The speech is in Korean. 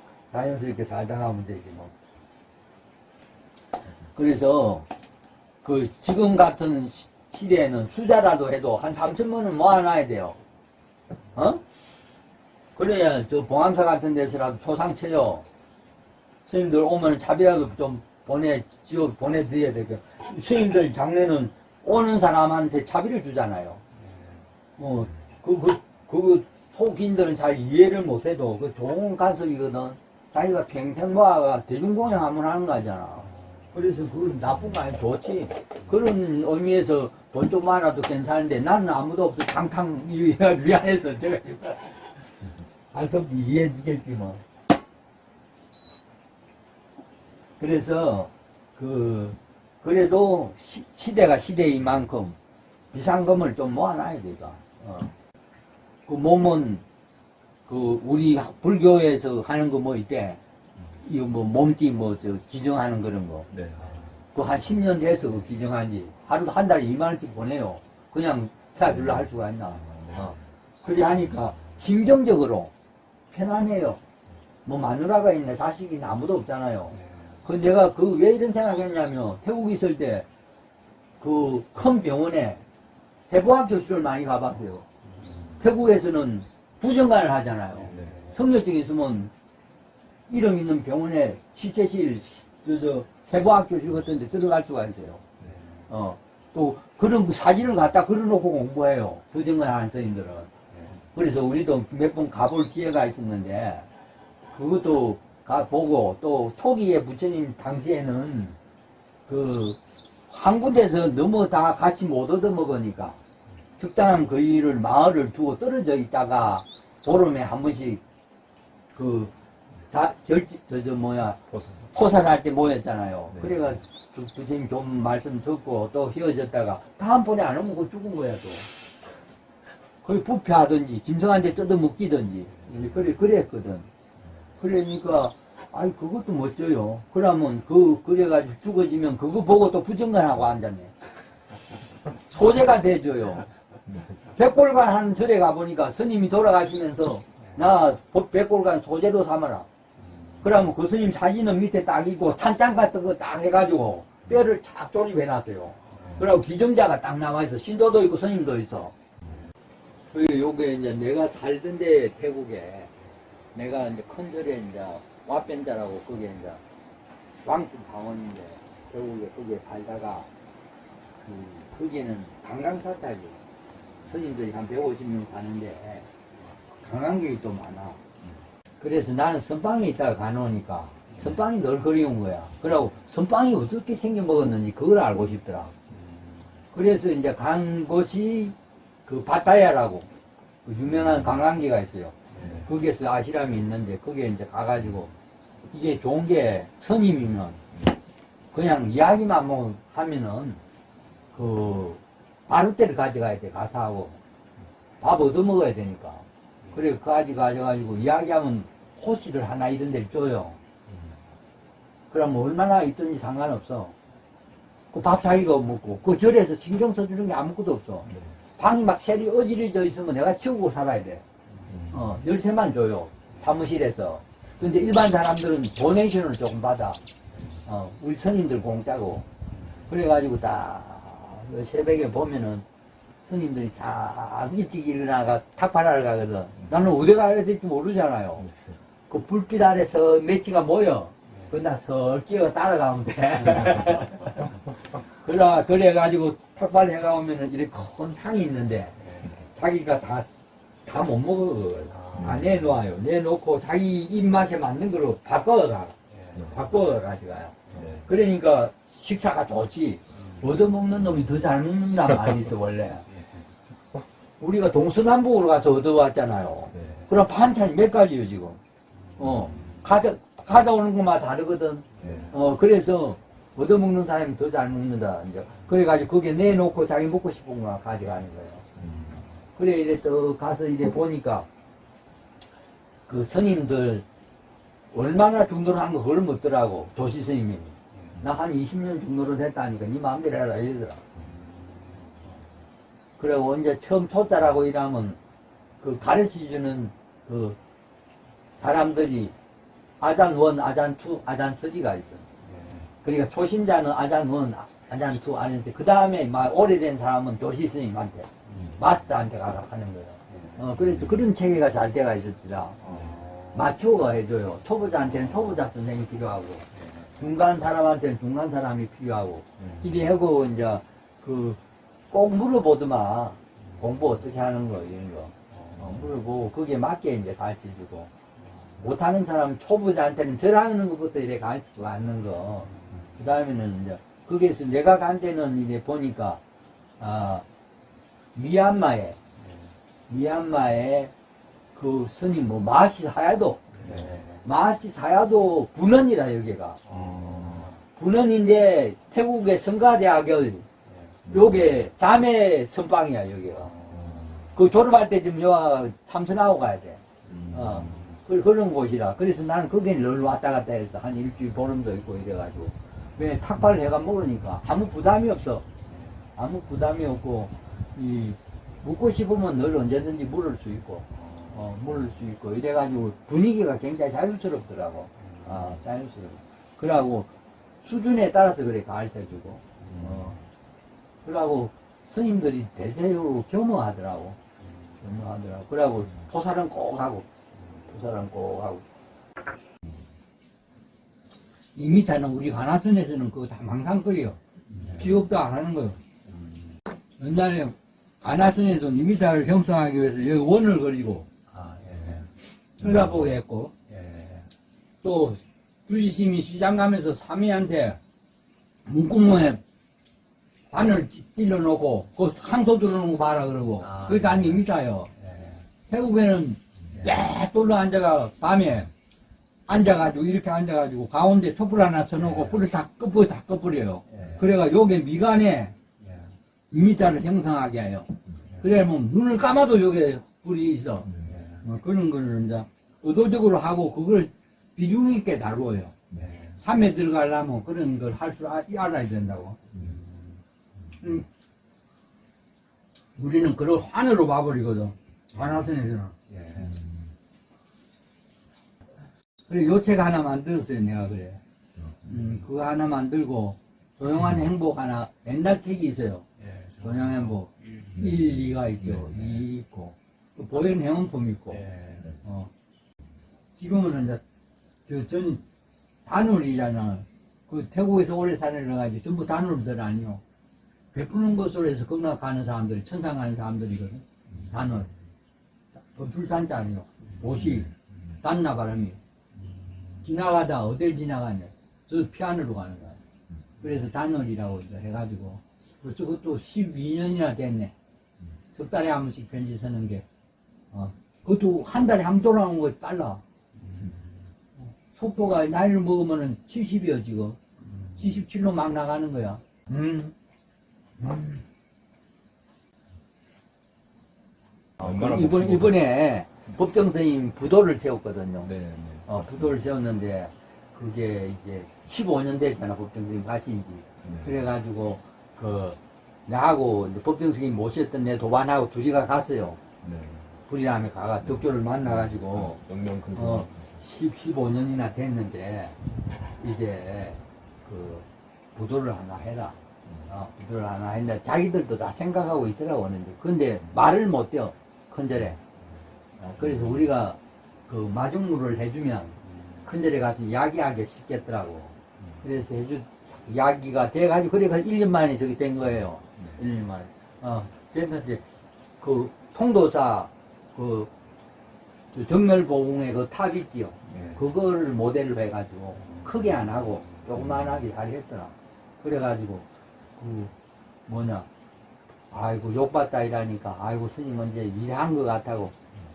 자연스럽게 살다 가면 되지 뭐. 그래서 그 지금 같은 시- 시대에는 수자라도 해도 한 3천만 원 모아놔야 돼요. 어? 그래야 저 봉암사 같은 데서라도 초상 쳐요. 스님들 오면 차비라도 좀 보내, 지어 보내드려야 되고. 스님들 장례는 오는 사람한테 차비를 주잖아요. 어, 그, 그, 그, 속인들은 잘 이해를 못해도 그 좋은 간섭이거든. 자기가 평생 모아가 대중공연 한번 하는 거잖아. 그래서 그건 나쁜 거 아니 좋지. 그런 의미에서 돈 좀 많아도 괜찮은데 나는 아무도 없어. 탕탕 미- 미안해서 제가 할수 없지 이해되겠지 뭐. 그래서 그 그래도 시, 시대가 시대인 만큼 비상금을 좀 모아놔야 돼가. 어. 그 몸은 그 우리 불교에서 하는 거 뭐 있대. 이거 뭐 몸띠 뭐 저 기증하는 그런 거. 네. 그한 10년 돼서 그 기증한 지 하루 한 달에 2만 원씩 보내요. 그냥 태아줄라 할 수가 있나. 어. 그래 하니까 심정적으로 편안해요. 뭐 마누라가 있네 자식이 아무도 없잖아요. 그 내가 그 왜 이런 생각했냐면 태국 있을 때 그 큰 병원에 해부학 교수를 많이 가봤어요. 태국에서는 부정관을 하잖아요. 네. 성녀증 있으면 이름 있는 병원에 시체실 저, 저 해부학 교실 같은 데 들어갈 수가 있어요. 어, 또 그런 그 사진을 갖다 걸어놓고 공부해요. 부정관 하는 선생님들은. 그래서 우리도 몇 번 가볼 기회가 있었는데 그것도 가보고 또 초기에 부처님 당시에는 그 한 군데서 너무 다 같이 못 얻어먹으니까 적당한 거리를 마을을 두고 떨어져 있다가 보름에 한 번씩 그 자, 결지, 저, 저, 뭐야, 포사. 포산할 때 모였잖아요. 네. 그래가 주- 부처님 좀 말씀 듣고 또 휘어졌다가 다음번에 안 오면 그 죽은 거야 또. 거의 부패하든지 짐승한테 뜯어먹기든지 그래 그랬거든. 그러니까 아이 그것도 멋져요. 그러면 그 그래가지고 죽어지면 그거 보고 또 부정관하고 앉았네. 소재가 돼줘요. 백골관 하는 절에 가보니까 스님이 돌아가시면서 나 백골관 소재로 삼아라. 그러면 그 스님 사진은 밑에 딱 있고 찬장 같은 거 딱 해가지고 뼈를 착 조립해 놨어요. 그리고 기증자가 딱 나와 있어. 신도도 있고 스님도 있어. 그 요게 이제 내가 살던 데 태국에 내가 이제 큰 절에 이제 와변자라고 그게 이제 왕신 사원인데 결국에 거기에 살다가 그 거기는 관광사찰이 스님들이 한 150명 사는데 관광객이 또 많아. 그래서 나는 선빵에 있다가 가놓으니까 선빵이 늘 그리운 거야. 그러고 선빵이 어떻게 생겨 먹었는지 그걸 알고 싶더라. 그래서 이제 간 곳이 그 바타야라고 그 유명한 관광지가 있어요. 거기에서 아시람이 있는데 거기에 이제 가가지고 이게 좋은 게 스님이면 그냥 이야기만 뭐 하면은 그 바루대를 가져가야 돼 가사하고 밥 얻어 먹어야 되니까 그래 그까지 가져가지고 이야기하면 호시를 하나 이런 데를 줘요. 그러면 얼마나 있든지 상관없어. 그 밥 자기가 먹고 그 절에서 신경 써주는 게 아무것도 없어. 방이 막 셀이 어지러져 있으면 내가 치우고 살아야 돼. 어, 열쇠만 줘요. 사무실에서. 근데 일반 사람들은 도네이션을 조금 받아. 어, 우리 선임들 공짜고. 그래가지고 딱그 새벽에 보면은 스님들이 자 일찍 일어나가 탁발하러 가거든. 나는 어디 가야 될지 모르잖아요. 그 불빛 아래서 매치가 모여. 그나 설 끼어 따라가면 돼. 그래, 그래가지고 탁발 해가 오면은 이렇게 큰 상이 있는데 자기가 다, 다 못 먹어. 그걸. 다 내놓아요. 내놓고 자기 입맛에 맞는 걸로 바꿔가. 바꿔 가져가요. 그러니까 식사가 좋지. 얻어먹는 놈이 더 잘 먹는단 말이 있어, 원래. 우리가 동서남북으로 가서 얻어왔잖아요. 그럼 반찬이 몇 가지요, 지금. 어, 가져, 가져오는 것만 다르거든. 어, 그래서 얻어먹는 사람이 더 잘 먹는다. 이제. 그래가지고 거기에 내놓고 자기 먹고 싶은 거 가져가는 거예요. 그래, 이래 또 가서 이제 보니까 그 스님들 얼마나 중도를 한 거 그걸 묻더라고. 조시 스님이. 나 한 20년 중도를 했다니까 네 마음대로 해라 이러더라. 그리고 이제 처음 초짜라고 일하면 그 가르치주는 그 사람들이 아잔 원, 아잔 투, 아잔 쓰리가 있어. 그러니까 초신자는 아잔 원, 아잔 투, 아잔 쓰리. 그 다음에 막 오래된 사람은 조시 스님한테, 마스터한테 가라 하는 거예요. 어, 그래서 그런 체계가 잘 돼가 있었더라. 맞추어가 해줘요. 초보자한테는 초보자 선생이 필요하고, 중간 사람한테는 중간 사람이 필요하고, 이래 하고, 이제, 그, 꼭 물어보더만, 공부 어떻게 하는 거, 이런 거. 어, 물어보고, 거기에 맞게 이제 가르쳐 주고, 못하는 사람, 초보자한테는 절하는 것부터 이래 가르치고 앉는 거. 그 다음에는 이제, 거기에서 내가 간 데는 이제 보니까, 아, 미얀마에, 미얀마에 그 스님 뭐 마시 사야도 마시 사야도 분원이라 여기가 분원인데 태국의 성가대학을 요게 자매 선방이야 여기가 그 졸업할 때쯤 여 참선하고 가야 돼 어. 그, 그런 곳이라. 그래서 나는 거기에 늘 왔다 갔다 해서 한 일주일 보름도 있고 이래가지고. 왜 탁발을 해가 먹으니까. 아무 부담이 없어. 아무 부담이 없고 이 묻고 싶으면 늘 언제든지 물을 수 있고 어, 물을 수 있고 이래가지고 분위기가 굉장히 자연스럽더라고. 아 자연스러워 그러고 수준에 따라서 그래 가르쳐 주고. 어. 그러고 스님들이 대대로 겸허하더라고. 겸허하더라고. 그러고 포사는 꼭 하고 포사는 꼭 하고. 이미타는 우리 관아선에서는 그거 다 망상거리요. 기억도 안 하는 거요. 옛날에 관아선에서 이미타를 형성하기 위해서 여기 원을 그리고 아, 예. 쳐다보게 했고. 예. 또 주지심이 시장 가면서 사미한테 문구멍에 바늘 찔러 놓고 그 항소 들어놓은 거 봐라 그러고. 아, 그게 다 이미타요. 예. 태국에는 야 똘로 앉아가 밤에 앉아가지고 이렇게 앉아가지고 가운데 촛불 하나 써놓고 네. 불을 다 꺼버려 다 꺼버려요 예. 그래가 요게 미간에 예. 이미타를 형성하게 해요 그래면 눈을 감아도 요게 불이 있어 예. 어, 그런 거를 이제 의도적으로 하고 그걸 비중 있게 다루어요. 네. 삶에 들어가려면 그런 걸 할 줄 알아야 된다고. 음. 우리는 그걸 환으로 봐버리거든. 환화선에서는. 예. 그래, 요 책 하나 만들었어요, 내가 그래. 음, 그거 하나 만들고, 조용한 행복 하나, 옛날 책이 있어요. 예. 조용한 행복. 1, 2가 있죠. 2 있고. 그 보현 행운품 있고. 예. 어. 지금은 이제, 저, 전, 단울이잖아. 그 태국에서 오래 사는 가지고 전부 단울들 아니요. 베푸는 것으로 해서 겁나 가는 사람들이, 천상 가는 사람들이거든. 단울. 불단자 아니요. 옷이, 단나 바람이. 지나가다 어딜 지나가냐. 저 피안으로 가는 거야. 그래서 단울이라고 이제 해가지고. 벌써 그것도 12년이나 됐네. 석 달에 한 번씩 편지 쓰는 게. 어. 그것도 한 달에 한 번 돌아오는 거 빨라. 속도가 나이를 먹으면은 70이요, 지금. 77로 막 나가는 거야. 음. 얼마나 이번, 먹습니까? 이번에 법정 스님 부도를 세웠거든요. 네, 네. 어, 부도를 세웠는데, 그게 이제 15년 됐잖아, 법정 스님 가신 지. 네. 그래가지고, 그, 나하고 법정 스님 모셨던 내 도반하고 둘이가 갔어요. 네. 불이람에 가가 덕교를 만나가지고, 영명 큰 어, 스님. 10, 15년이나 됐는데, 이제, 그, 부도를 하나 해라. 어, 부두를 하나 했는데 자기들도 다 생각하고 있더라고 하는데 근데 말을 못해요 큰절에 어, 그래서 우리가 그 마중물을 해주면 큰절에 가서 이야기하기 쉽겠더라고 그래서 해주 이야기가 돼가지고 그래서 1년 만에 저기 된 거예요 1년 만에 어 됐는데 그 통도사 그 정멸보궁의 그 탑 있지요 예. 그걸 모델로 해가지고 크게 안 하고 조그만하게 잘 했더라. 그래가지고 그 뭐냐 아이고 욕받다 이라니까 아이고 스님 언제 일한 것 같다고